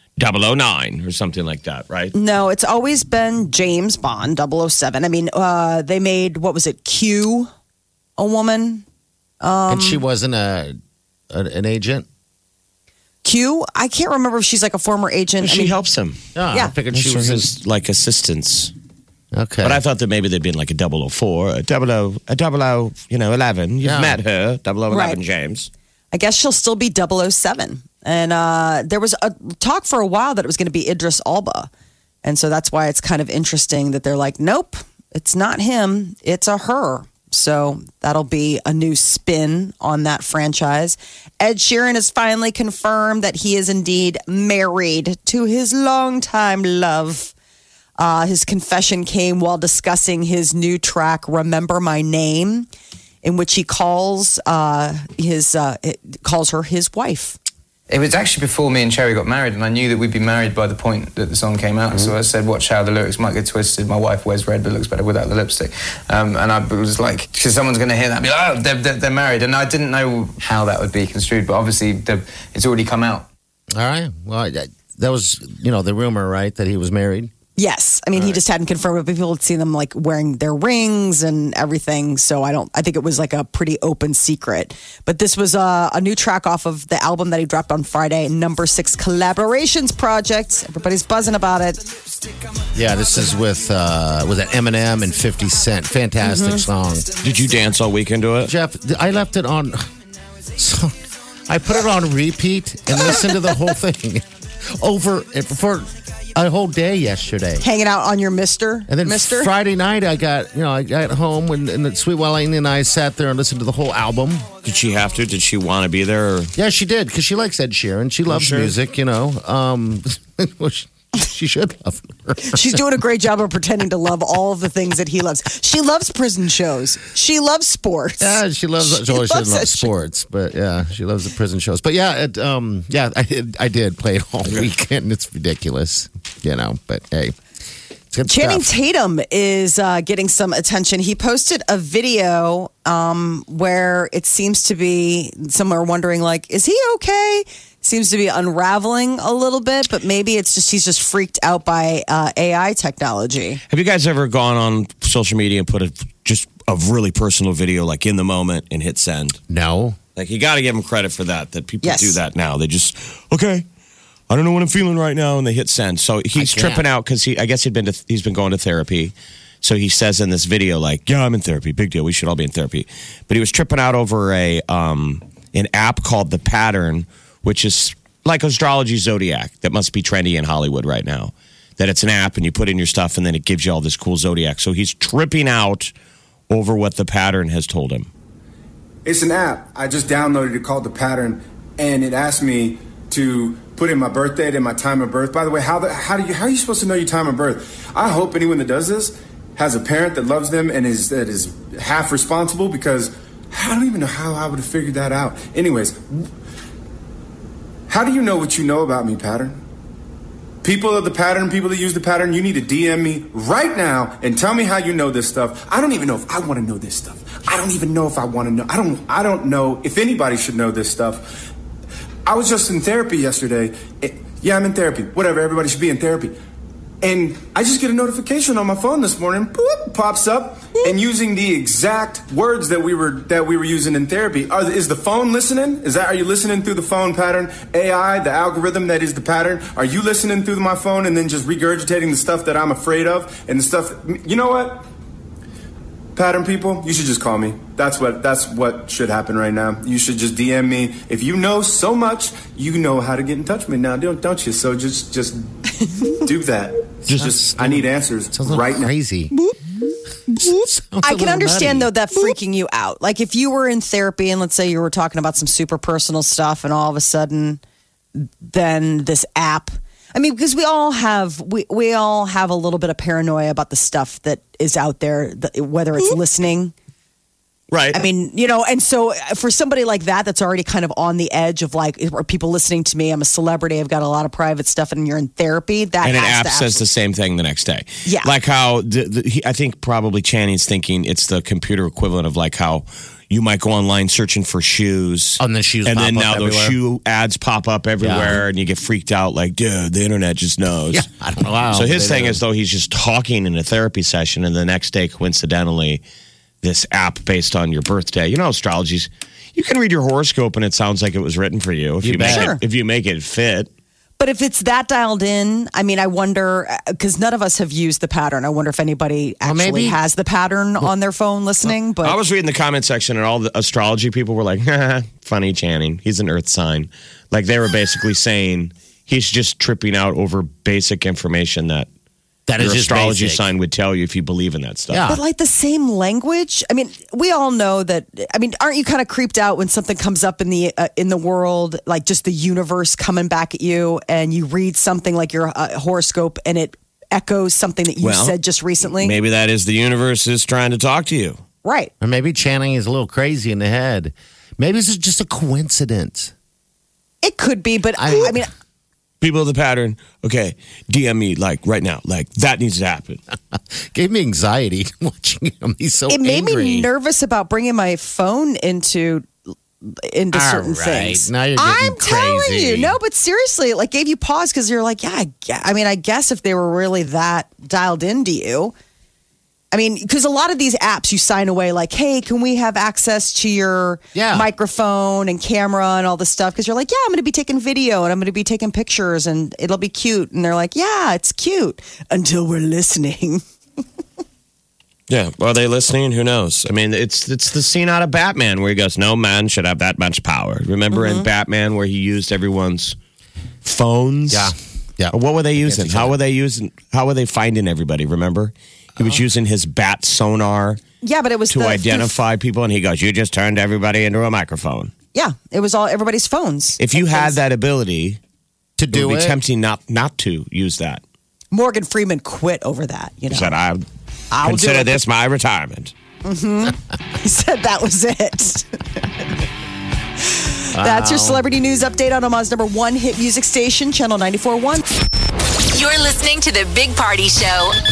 Mm, 009 or something like that, right? No, it's always been James Bond 007. I mean, uh, they made, what was it, Q, a woman? Um, and she wasn't a, an, an agent. Q? I can't remember if she's like a former agent. I She mean, helps him. Yeah. I Yeah. figured She she was. in- his like assistants. okay. But I thought that maybe there'd been like a 004, a 00, a 00, you know, 11. You've Yeah. met her, 0011 Right. James. I guess she'll still be 007. And uh, there was a talk for a while that it was going to be Idris Alba. And so that's why it's kind of interesting that they're like, nope, it's not him, it's a her. So that'll be a new spin on that franchise. Ed Sheeran has finally confirmed that he is indeed married to his longtime love. Uh, his confession came while discussing his new track, Remember My Name, in which he calls uh, his uh, calls her his wife. It was actually before me and Cherry got married, and I knew that we'd be married by the point that the song came out. So I said, "Watch how the lyrics might get twisted." My wife wears red, but looks better without the lipstick. Um, and I was like, "Because someone's going to hear that, and be like, oh, they're, they're, they're married." And I didn't know how that would be construed, but obviously the, it's already come out. All right. Well, I, that was you know the rumor, right, that he was married. Yes, I mean he just hadn't confirmed it, but people had seen them like wearing their rings and everything. So I don't. I think it was like a pretty open secret. But this was uh, a new track off of the album that he dropped on Friday, Number Six Collaborations Project. Everybody's buzzing about it. Yeah. This is with uh, was that Eminem and Fifty Cent. Fantastic Mm-hmm. song. Did you dance all weekend to it? Jeff, th- I left it on. So I put it on repeat and listened to the whole thing over for a whole day yesterday. Hanging out on your Mister, And then Mister. Friday night, I got you know I got home when and Sweet Wileen and I sat there and listened to the whole album. Did she have to? Did she want to be there? Or? Yeah, she did because she likes Ed Sheeran. She loves sure. music, you know. Um, well, she, she should love her. She's doing a great job of pretending to love all of the things that he loves. She loves prison shows. She loves sports. Yeah, she loves. She, She well, she doesn't loves love Ed Sheeran. sports, but yeah, she loves the prison shows. But yeah, it, um, yeah, I did, I did play it all weekend. It's ridiculous, you know. But hey, it's Good Channing stuff. Tatum is uh, getting some attention. He posted a video um, where it seems to be some are wondering, like, is he okay? Seems to be unraveling a little bit, but maybe it's just he's just freaked out by uh, AI technology. Have you guys ever gone on social media and put a just a really personal video, like in the moment, and hit send? no. Like you got to give them credit for that. That people Yes. do that now. They just okay. I don't know what I'm feeling right now, and they hit send. So he's can't. tripping out because he. I guess he'd been to, he's been going to therapy. So he says in this video, like, "Yeah, I'm in therapy. Big deal. We should all be in therapy." But he was tripping out over a um, an app called the Pattern, which is like astrology zodiac that must be trendy in Hollywood right now. That it's an app, and you put in your stuff, and then it gives you all this cool zodiac. So he's tripping out over what the Pattern has told him. It's an app. I just downloaded it called The Pattern, and it asked me to put in my birth date and my time of birth. By the way, how the, how do you how are you supposed to know your time of birth? I hope anyone that does this has a parent that loves them and is that is half responsible because I don't even know how I would have figured that out. Anyways, how do you know what you know about me, Pattern? People of the pattern, people that use the pattern, you need to DM me right now and tell me how you know this stuff. I don't even know if I want to know this stuff. I don't even know if I want to know. I don't I don't know if anybody should know this stuff. I was just in therapy yesterday. It- yeah, I'm in therapy. Whatever, everybody should be in therapy. And I just get a notification on my phone this morning, boop, pops up, and using the exact words that we were that we were using in therapy. Are, is the phone listening? Is that are you listening through the phone pattern? AI, the algorithm that is the pattern. Are you listening through my phone and then just regurgitating the stuff that I'm afraid of and the stuff? You know what? Pattern people, you should just call me. That's what that's what should happen right now. You should just DM me. If you know so much, you know how to get in touch with me now, don't don't you? So just just do that. Just, I need answers Sounds a little right now. crazy. I can understand though. though that freaking you out. Like if you were in therapy and let's say you were talking about some super personal stuff and all of a sudden then this app I mean because we all have we we all have a little bit of paranoia about the stuff that is out there the, whether it's Hmm? listening Right. I mean, you know, and so uh, for somebody like that, that's already kind of on the edge of like, are people listening to me? I'm a celebrity. I've got a lot of private stuff, and you're in therapy. That and an has app to says the same thing the next day. Yeah. like how the, the, he, I think probably Channing's thinking it's the computer equivalent of like how you might go online searching for shoes, And then shoes and pop then up now those everywhere. shoe ads pop up everywhere, and you get freaked out like, dude, the internet just knows. Yeah, I don't know. how, So but his they thing do. is though he's just talking in a therapy session, and the next day, coincidentally, this app based on your birthday. You know, astrology's you can read your horoscope, and it sounds like it was written for you if you, You make bet. Sure. it, if you make it fit. But if it's that dialed in, I mean, I wonder because none of us have used the pattern. I wonder if anybody actually maybe- has the pattern on their phone listening. But I was reading the comment section, and all the astrology people were like, "Funny Channing, he's an Earth sign." Like they were basically saying he's just tripping out over basic information that that your is just astrology basic. sign would tell you if you believe in that stuff. Yeah. but like the same language. I mean, we all know that. I mean, aren't you kind of creeped out when something comes up in the uh, in the world, like just the universe coming back at you, and you read something like your uh, horoscope, and it echoes something that you Well, said just recently? Maybe that is the universe is trying to talk to you. Right. Or maybe Channing is a little crazy in the head. Maybe this is just a coincidence. It could be, but I- I, mean, People of the pattern, okay, DM me like right now, like that needs to happen. Gave me anxiety watching him. He's so it made angry. me nervous about bringing my phone into into All certain right. things. Now you're getting I'm telling crazy. you, no, but seriously, it like gave you pause because you're like, yeah, I, gue- I mean, I guess if they were really that dialed into you, I mean, because a lot of these apps you sign away like, hey, can we have access to your Yeah. microphone and camera and all this stuff? Because you're like, yeah, I'm going to be taking video and I'm going to be taking pictures and it'll be cute. And they're like, yeah, it's cute until we're listening. Yeah, are they listening? Who knows? I mean, it's it's the scene out of Batman where he goes, "No man should have that much power." Remember in Batman where he used everyone's phones? Yeah. Yeah. What were they using? How were they using? How were they finding everybody? Remember, he Uh-huh. was using his bat sonar yeah, but it was to the- identify people, and he goes, "You just turned everybody into a microphone." Yeah, it was all everybody's phones. If you had that ability, to it do would it. be tempting not not to use that. Morgan Freeman quit over that. You know, He said, "I I'll do consider it." this my retirement." He said that was it. That's your celebrity news update on Omaha's number one hit music station, Channel 94.1. You're listening to the Big Party Show